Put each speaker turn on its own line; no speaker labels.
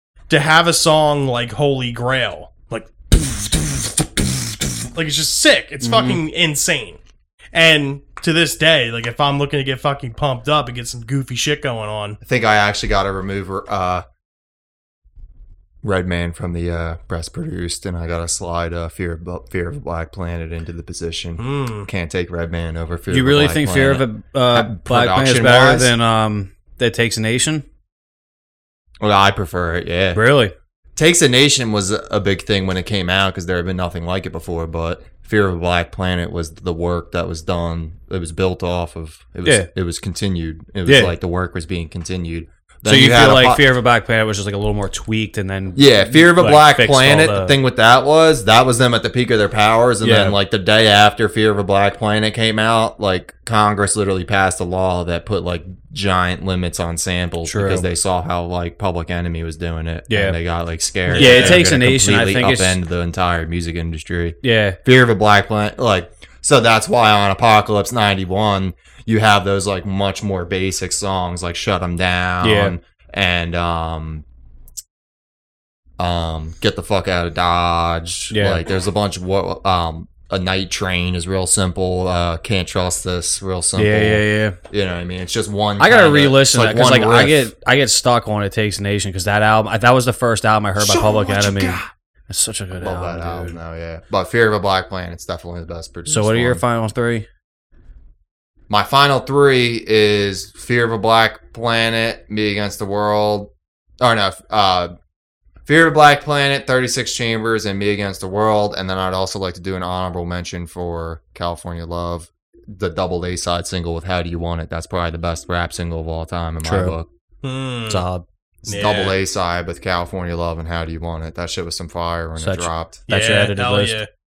to have a song like Holy Grail, like, like it's just sick. It's
Mm-hmm.
fucking insane. And to this day, like if I'm looking to get fucking pumped up and get some goofy shit going on,
I think I actually got to remove uh, Redman from the uh, press produced, and I got to slide uh, Fear of Bu- Fear of a Black Planet into the position.
mm,
Can't take Redman over Fear.
Hmm. you
of a
really
Black
think
Planet.
Fear of a uh,
That
Black Planet is better
production-wise?
than um that takes a nation?
Well, I prefer it. Yeah,
Really?
Takes a Nation was a- a big thing when it came out because there had been nothing like it before. But Fear of a Black Planet was the work that was done. It was built off of. It was.
Yeah.
It was continued. It was
Yeah.
like the work was being continued.
So
Then
you,
had a
feel like
po-
Fear of a Black Planet was just like a little more tweaked, and then
Yeah, Fear of a
like,
Black
fixed all
Planet. The thing with that was that was them at the peak of their powers, and
Yeah.
then like the day after Fear of a Black Planet came out, like Congress literally passed a law that put like giant limits on samples
True.
because they saw how like Public Enemy was doing it.
Yeah.
and they got like scared. that
Yeah, it
they were
takes
gonna
a nation, I
completely
think it's-
upend the entire music industry.
yeah,
Fear of a Black Planet, like so that's why on Apocalypse '91 you have those like much more basic songs like "Shut 'Em Down"
Yeah.
and um, um, "Get the Fuck Out of Dodge."
Yeah.
like there's a bunch of what um, a night train is real simple. Uh, can't trust this, real
yeah,
simple.
yeah, yeah.
You know what I mean? It's just one.
I gotta
kinda-
re-listen to
it's
that because like
one
I
riff.
get I get stuck on It Takes a Nation because that album I, that was the first album I heard by
Show 'em
Public
what you
Enemy.
got.
It's such a good
love
album.
that
dude.
album now. Yeah, but Fear of a Black Planet, it's definitely the best. Produced
So what are your
one.
final three?
My final three is Fear of a Black Planet, Me Against the World, or no, uh, Fear of a Black Planet, 36 Chambers, and Me Against the World. And then I'd also like to do an honorable mention for California Love, the double A side single with How Do You Want It. That's probably the best rap single of all time in my
True.
book.
Hmm.
Solid.
It's
Yeah.
double A side with California Love and How Do You Want It. That shit was some fire when
Such-
it dropped.
That's your edited
hell
list.
yeah.
That